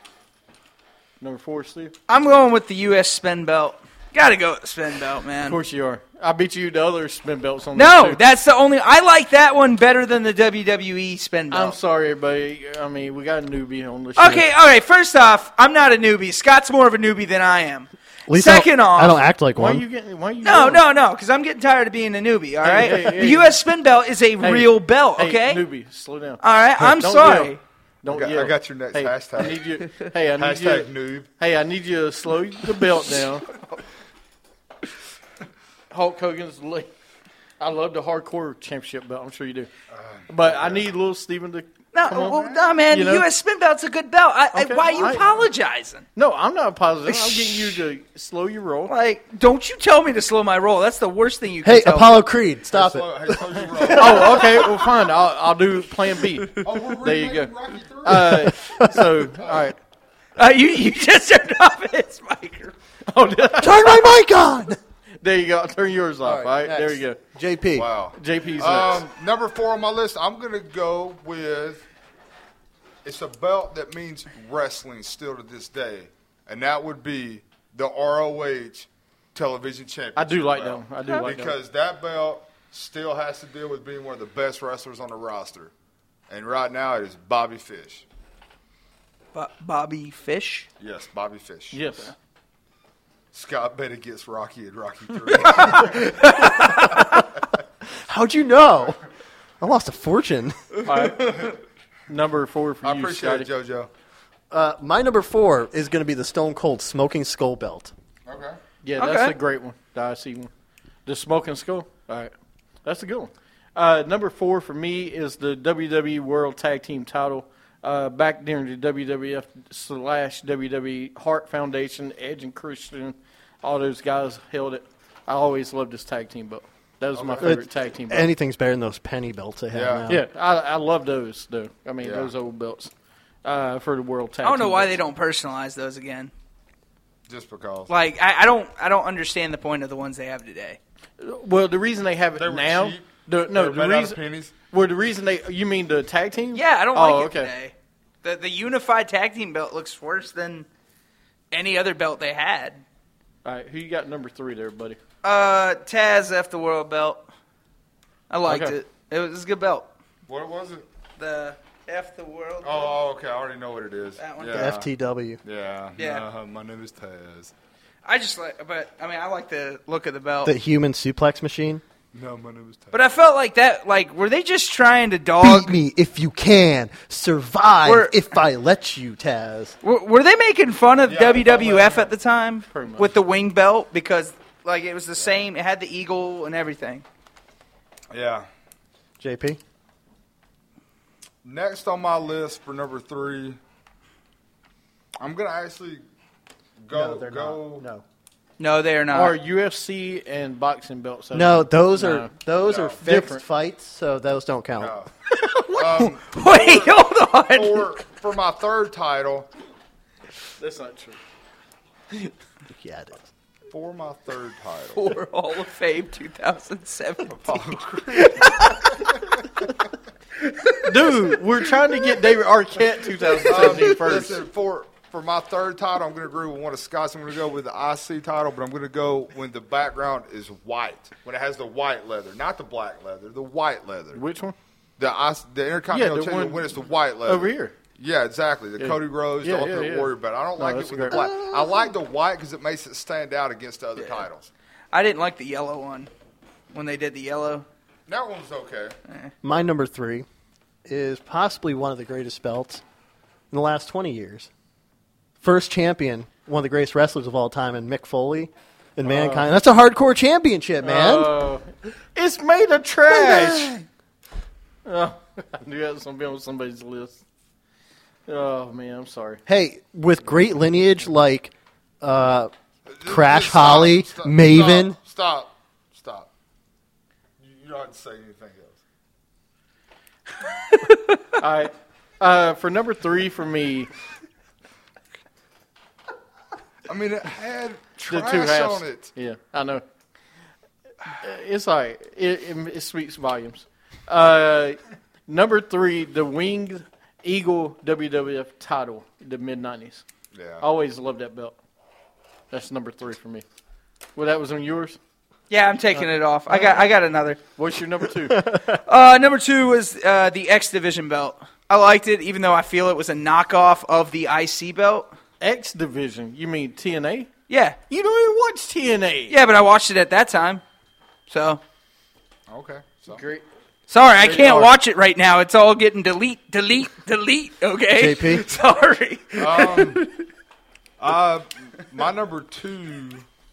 Number four, Steve. Of I'm going with the U.S. spin belt. Got to go with the spin belt, man. course you are. I beat you the other spin belts on. No, this too. that's the only. I like that one better than the WWE spin I'm belt. sorry, everybody. I mean, we got a newbie on the show. Okay, all right. First off, I'm not a newbie. Scott's more of a newbie than I am. At least I Second don't, off, I don't act like Why are one. you getting? Why are you? no, yelling? no, no, because I'm getting tired of being a newbie. All right, hey, hey. the U.S. spin belt is a Hey, real belt. hey, Okay, newbie, slow down. all right. I'm Don't sorry. yell. Don't I got- I yell. got your next Oh, hey, hashtag. I need you. Hey, I need Hashtag you. noob. Hey, I need you to slow the belt down. Hulk Hogan's. le- I love the hardcore championship belt. I'm sure you do, but I need little Steven to. No, come on. well, no, man. You the know? U.S. spin belt's a good belt. I, Okay, I, why are you I- apologizing? No, I'm not positive. I'm getting you to slow your roll. Like, don't you tell me to slow my roll. That's the worst thing you can hey, tell me. Apollo Creed, stop it. Slow- hey, slow your roll. Oh, okay. Well, fine. I'll, I'll do Plan B. Oh, we're There you remaking go. Rocky III? Uh, so, all right. Uh, you, you just turned off his microphone. Oh, did I- Turn my mic on. there you go. I'll turn yours off. All right, there you go. next. JP. wow. JP's next. Um, number four on my list, I'm gonna go with. It's a belt that means wrestling still to this day, and that would be the ROH Television Championship. I do like belt. that one. I do like that because that belt still has to deal with being one of the best wrestlers on the roster, and right now it is Bobby Fish. Bo- Bobby Fish. Yes, Bobby Fish. Yes. Scott Betty gets Rocky and Rocky Three. How'd you know? I lost a fortune. All right. Number four for I you, appreciate Scotty. it, JoJo. Uh, my number four is going to be the Stone Cold Smoking Skull Belt. Okay. Yeah, that's Okay. a great one. that I see one. The Smoking Skull. All right. That's a good one. Uh, number four for me is the WWE World Tag Team title. Uh, back during the WWF slash WWE Hart Foundation, Edge and Christian, all those guys held it. I always loved this tag team belt. That was my favorite tag team belt. Anything's better than those penny belts they have Yeah. now. yeah, I, I love those, though. I mean, Yeah. those old belts uh, for the World Tag I don't know Team why belts. they don't personalize those again. Just because Like, I, I don't, I don't understand the point of the ones they have today. Well, the reason they have it They were now. cheap. The, They no, were made the out of reason. pennies. Well, the reason they. You mean the tag team? Yeah, I don't oh, like it okay. today. The the unified tag team belt looks worse than any other belt they had. All right, who you got number three there, buddy? Uh, Taz F the World belt. I liked Okay. it. It was a good belt. what was it? The F the World. Oh, okay. I already know what it is. That one? Yeah. FTW. Yeah. Yeah. Uh, my name is Taz. I just like, but I mean, I like the look of the belt. The human suplex machine. No, my name is Tyler. but uh, I felt like that, like, were they just trying to dog? me if you can. Survive We're- if I let you, Taz. Were, were they making fun of Yeah, WWF at the time Pretty much. with the wing belt because, like, it was the same. It had the eagle and everything. Yeah. JP. Next on my list for number three, I'm gonna actually go no, they're go. not. No. No, they are not. Are UFC and boxing belts? No, those No. are those No. are fixed Different. fights, so those don't count. No. Wait, hold on. For for my third title, That's not true. Yeah, it is. for my third title, Oh. For Hall of Fame 2007. Dude, we're trying to get David Arquette 2017 Um, first. Listen, for for my third title, I'm going to agree with one of Scott's. I'm going to go with the IC title, but I'm going to go when the background is white, when it has the white leather, not the black leather, the white leather. Which one? The IC, the Intercontinental Yeah, the Championship one when it's the white leather over here. Yeah, exactly. The Yeah. Cody Rhodes, Yeah, the yeah, Ultimate yeah. Warrior, but I don't No, like that's it a with the great black. I like the white because it makes it stand out against the other titles. I didn't like the yellow one when they did the yellow. That one's okay. My number three is possibly one of the greatest belts in the last 20 years. First champion, one of the greatest wrestlers of all time, and Mick Foley and Mankind. That's a hardcore championship, man. Oh. it's made of trash. oh, I knew that was going to be on somebody's list. Oh, man, I'm sorry. hey, with great lineage like uh, Crash Just Holly, Maven. Stop. Stop. stop. You, you don't have to say anything else. All right. Uh, for number three for me, I mean, it had the trash two halves. on it. Yeah, I know. Uh, It's all right. It, it, it speaks volumes. Uh, number three, the Winged Eagle WWF title, the mid 90s. Yeah. Always loved that belt. That's number three for me. Well, that was on yours. Yeah, I'm taking it off. I got I got another. What's your number two? Uh, number two was uh, the X Division belt. I liked it, even though I feel it was a knockoff of the IC belt. X Division. You mean TNA? Yeah, You don't even watch TNA. yeah, but I watched it at that time, so Okay. So. Great. sorry, I Great can't art. watch it right now. It's all getting delete, delete, delete. Okay, JP? sorry. Uh, my number two,